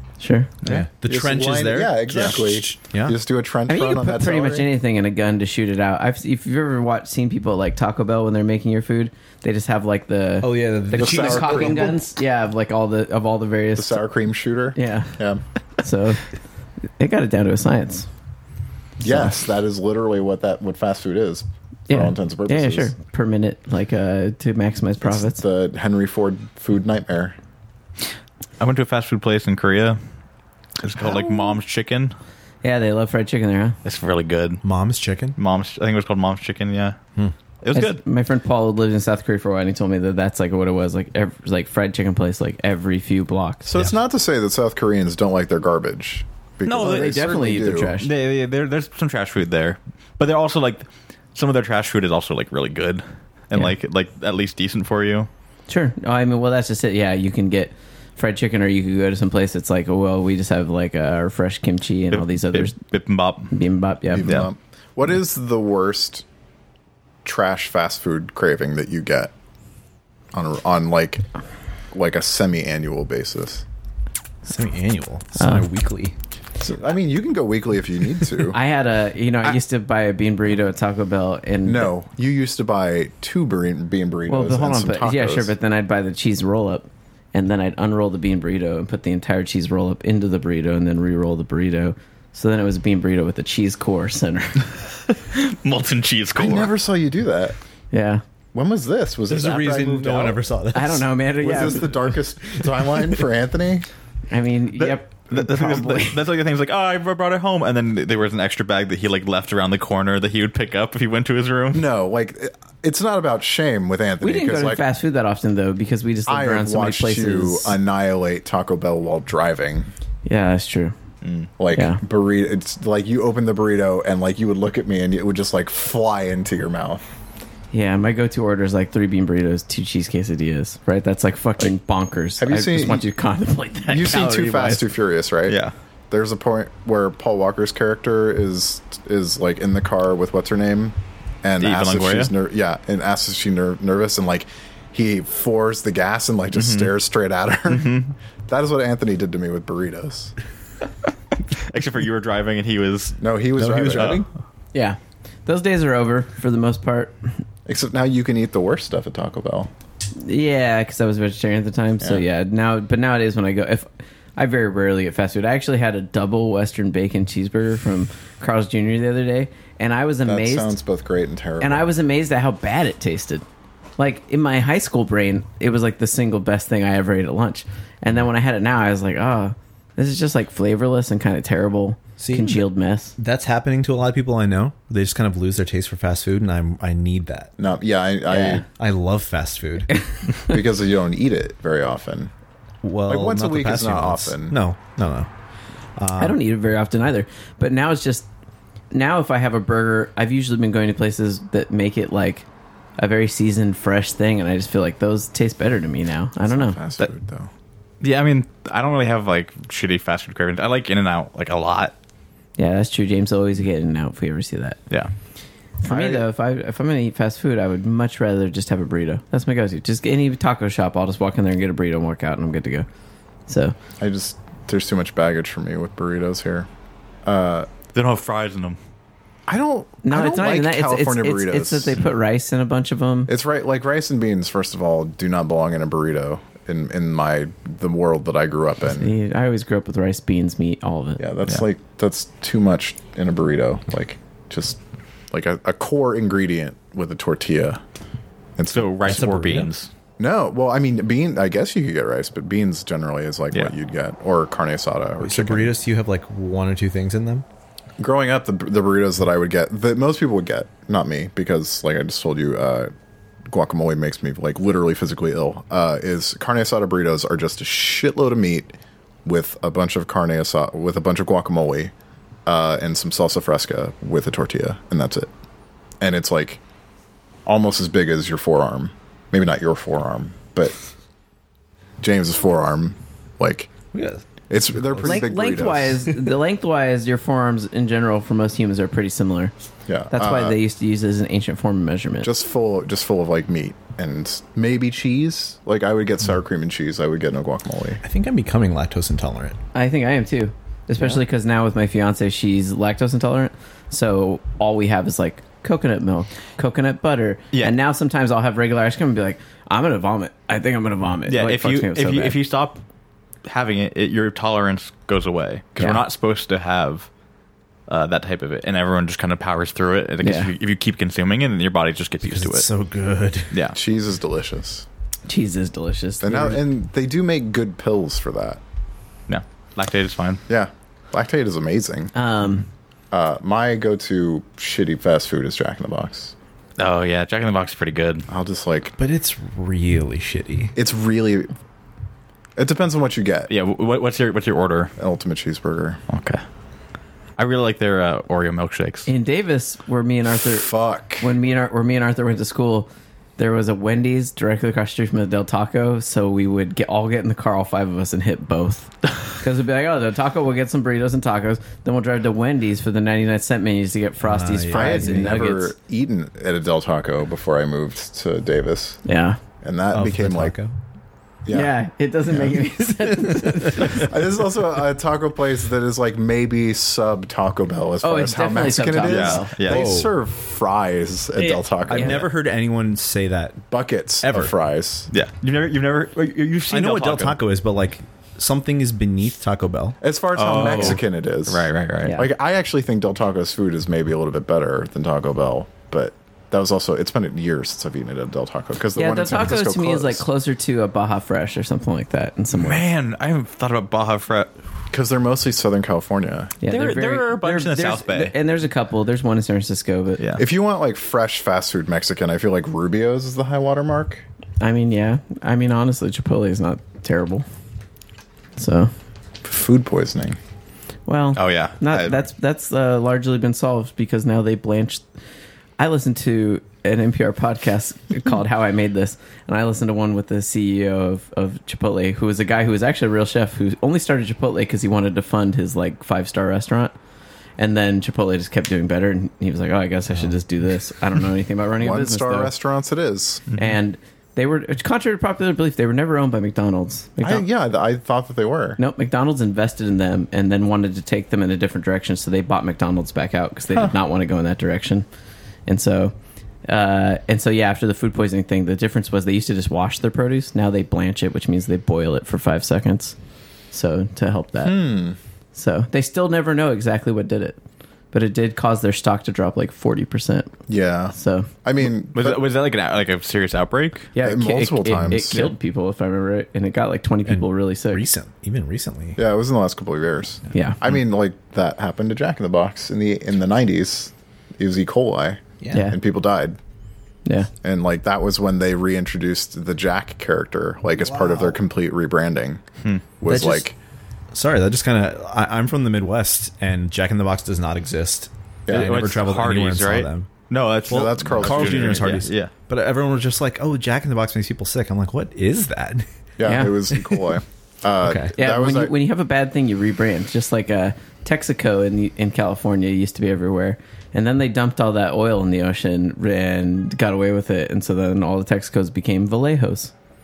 Sure. Yeah. The Just trench is line- there. Yeah, exactly. Yeah. You just do a trench I mean, you run can on put that pretty much celery. anything in a gun to shoot it out. I've, if you've ever watched, seen people like Taco Bell when they're making your food, they just have like the Oh, yeah, the- the, the cheese sour caulking cream. guns yeah of like all the of all the various The sour cream shooter. yeah Yeah. so they got it down to a science Yes, that is literally what that what fast food is. For yeah all intents and purposes. yeah sure per minute like uh to maximize It's profits the Henry Ford food nightmare. I went to a fast food place in Korea. It's called like Mom's Chicken. yeah they love fried chicken there huh It's really good. Mom's chicken. Mom's. I think it was called Mom's Chicken. Yeah, it was That's- good. My friend Paul lived in South Korea for a while, and he told me that that's like what it was like ev like fried chicken place like every few blocks. So it's not to say that South Koreans don't like their garbage. because No, they definitely certainly eat their do. trash. They, they, there, there's some trash food there, but they're also like some of their trash food is also like really good and Yeah. like like at least decent for you. Sure. Oh, I mean, well, that's just it. Yeah, you can get fried chicken, or you could go to some place that's like, oh, well, we just have like uh, our fresh kimchi and all these other bip, bip and bop. bibimbap. Yeah. Even Yeah. though- What is the worst trash fast food craving that you get on a, on like like a semi-annual basis? Semi-annual. Oh. Uh, Semi-weekly. So, I mean, you can go weekly if you need to. I had a, you know, I, used to buy a bean burrito at Taco Bell, and no, you used to buy two burri- bean burritos well, but hold and on, some but tacos. yeah, sure, but then I'd buy the cheese roll up, and then I'd unroll the bean burrito and put the entire cheese roll up into the burrito, and then re-roll the burrito. So then it was a bean burrito with a cheese core center. Molten cheese core. I never saw you do that. yeah. When was this? Was There's this a after I reason moved no one out? ever saw this. I don't know, man. Was yeah. this the darkest timeline for Anthony? I mean, yep. That- that's, like, probably. that's like the things like oh I brought it home and then there was an extra bag that he like left around the corner that he would pick up if he went to his room. No, like it- it's not about shame with Anthony. we didn't go 'cause, to like, fast food that often though, because we just lived I around have so many watched you places. annihilate Taco Bell while driving. yeah, that's true. Like Yeah. burrito, it's like you open the burrito and like you would look at me and it would just like fly into your mouth. Yeah, my go-to order is like three bean burritos, two cheese quesadillas. Right? That's like fucking bonkers. Have you I seen- just want you to contemplate that. You've seen Too calorie-wise. Fast, Too Furious, right? Yeah. There's a point where Paul Walker's character is is like in the car with what's her name, and Eva asks if Longoria? she's ner- yeah, and asks if she's ner- nervous, and like he fours the gas and like just stares straight at her. That is what Anthony did to me with burritos. Except for you were driving and he was No, he was No, he driving. was driving? Yeah, those days are over for the most part. Except now you can eat the worst stuff at Taco Bell. Yeah, because I was vegetarian at the time. So Yeah. yeah, now but nowadays when I go, if I very rarely get fast food. I actually had a double Western bacon cheeseburger from Carl's Jr. the other day, and I was That amazed. sounds both great and terrible. and I was amazed at how bad it tasted. Like in my high school brain, it was like the single best thing I ever ate at lunch. And then when I had it now, I was like, oh, this is just like flavorless and kind of terrible See? congealed mess. That's happening to a lot of people I know. They just kind of lose their taste for fast food, and I'm I need that. no, yeah, I, Yeah. I love fast food. I because you don't eat it very often. Well, Like, once a not the week is past few not months. often. No, no, no. I don't eat it very often either. But now it's just now if I have a burger, I've usually been going to places that make it like a very seasoned, fresh thing, and I just feel like those taste better to me now. I don't know. Fast That- food though. Yeah, I mean, I don't really have like shitty fast food cravings. I like In and Out like a lot. Yeah, that's true. James always getting out if we ever see that. Yeah. For me I- though, if I if I'm gonna eat fast food, I would much rather just have a burrito. That's my go-to. Just any taco shop, I'll just walk in there and get a burrito and walk out, and I'm good to go. So I just there's too much baggage for me with burritos here. They don't have fries in them. I don't. no, I don't it's not like even that. It's, it's, California it's, burritos. it's that they put rice in a bunch of them. It's right, like rice and beans. First of all, do not belong in a burrito in in my the world that I grew up in. I always grew up with rice, beans, meat, all of it. Yeah, that's like that's too much in a burrito. Like just like a, a core ingredient with a tortilla. And So rice That's a or burrito? beans. no, well, I mean, bean. I guess you could get rice, but beans generally is like what Yeah. you'd get, or carne asada, or So chicken. burritos, do you have like one or two things in them? growing up, the, the burritos that I would get, that most people would get, not me, because like I just told you, uh, guacamole makes me like literally physically ill. Uh, is carne asada burritos are just a shitload of meat with a bunch of carne asada with a bunch of guacamole uh, and some salsa fresca with a tortilla, and that's it. And it's like almost as big as your forearm, maybe not your forearm, but James's forearm, like. Look at this. It's they're pretty Length, big burritos. lengthwise, the lengthwise, your forearms in general for most humans are pretty similar. Yeah, That's why uh, they used to use it as an ancient form of measurement. just full just full of like meat and maybe cheese. Like I would get sour cream and cheese. I would get no guacamole. I think I'm becoming lactose intolerant. I think I am too, especially because now with my fiance, she's lactose intolerant. So all we have is like coconut milk, coconut butter, Yeah. And now sometimes I'll have regular ice cream and be like, I'm gonna vomit. I think I'm gonna vomit. Yeah, Like, if fucks you me if up so you bad. if you stop having it, it your tolerance goes away because Yeah. we're not supposed to have uh, that type of it, and everyone just kind of powers through it. And I guess Yeah. if, you, if you keep consuming it, then your body just gets used to it. It's so good. yeah, Cheese is delicious, cheese is delicious. and now They're- and they do make good pills for that. no, lactate is fine. Yeah, lactate is amazing. um, Uh, my go-to shitty fast food is Jack in the Box. Oh yeah, Jack in the Box is pretty good. I'll just like But it's really shitty. it's really. It depends on what you get. Yeah, wh- what's your what's your order? Ultimate cheeseburger. Oh, Okay, I really like their uh, Oreo milkshakes. in Davis, where me and Arthur Fuck. when me and Ar- where me and Arthur went to school, there was a Wendy's directly across the street from the Del Taco. So we would get all get in the car, all five of us, and hit both. Because we'd be like, oh, Del Taco, we'll get some burritos and tacos. Then we'll drive to Wendy's for the ninety nine cent menus to get frosties, yeah. I fries, had and never nuggets. eaten at a Del Taco before I moved to Davis, Yeah. and that Of the became like Oh, taco. yeah, It doesn't make any sense. Uh, This is also a taco place that is like maybe sub Taco Bell as Oh, far it's as how definitely sub Mexican it Taco is. Bell. Yeah, yeah. They Whoa. serve fries at Yeah. Del Taco. I've Yeah. never heard anyone say that. buckets Ever. of fries. Yeah, you've never you've never you- you've seen. I know what Del Taco is, but like something is beneath Taco Bell. As far as how Oh. Mexican it is, Right, right, right. Yeah. Like I actually think Del Taco's food is maybe a little bit better than Taco Bell, but that was also it's been years since I've eaten at a Del Taco because the yeah, one Del in San Taco to Francisco me is like closed closer to a Baja Fresh or something like that in some way. Man, I haven't thought about Baja Fre because they're mostly Southern California. Yeah, There- they're there very- are a bunch they're- in the there's- South Bay. and there's a couple. There's one in San Francisco, but Yeah. If you want like fresh fast food Mexican, I feel like Rubio's is the high water mark. I mean, yeah. I mean, honestly, Chipotle is not terrible. So, Food poisoning. well, Oh, yeah. not I- that's that's uh, largely been solved because now they blanch. I listened to an NPR podcast called "How I Made This," and I listened to one with the CEO of, of Chipotle, who was a guy who was actually a real chef who only started Chipotle because he wanted to fund his like five star restaurant. And then Chipotle just kept doing better, and he was like, "Oh, I guess I should just do this. I don't know anything about running a One business." star though." restaurants it is. and they were contrary to popular belief they were never owned by mcdonald's I, McDon- yeah, I thought that they were. no mcdonald's invested in them and then wanted to take them in a different direction so they bought mcdonald's back out because they did not want to go in that direction and so uh, and so yeah after the food poisoning thing the difference was they used to just wash their produce now they blanch it which means they boil it for five seconds so to help that Hmm. so they still never know exactly what did it but it did cause their stock to drop like 40% Yeah. so I mean, was but- that, was that like an out- like a serious outbreak? Yeah, Uh, ki- multiple it, times. It, it killed people, if I remember right, and it got like twenty people really sick. Recent, even recently. yeah, it was in the last couple of years. Yeah. I mean, like that happened to Jack in the Box in the in the nineties. It was E. coli, Yeah. and people died. yeah, And like that was when they reintroduced the Jack character, like as part of their complete rebranding. Was That just- like Sorry, that just kind of. I'm from the Midwest, and Jack in the Box does not exist. Yeah, I well, never It's traveled anywhere and Hardee's, saw right? them. No, that's No, that's Carl's Carl's Jr. Jr. is yeah, Hardee's. Yeah, But everyone was just like, "Oh, Jack in the Box makes people sick." I'm like, "What is that?" yeah, Yeah. it was E. coli. Uh, Okay. yeah. that was when, you, a- when you have a bad thing, you rebrand. Just like uh, Texaco in in California used to be everywhere, and then they dumped all that oil in the ocean and got away with it, and so then all the Texacos became Vallejos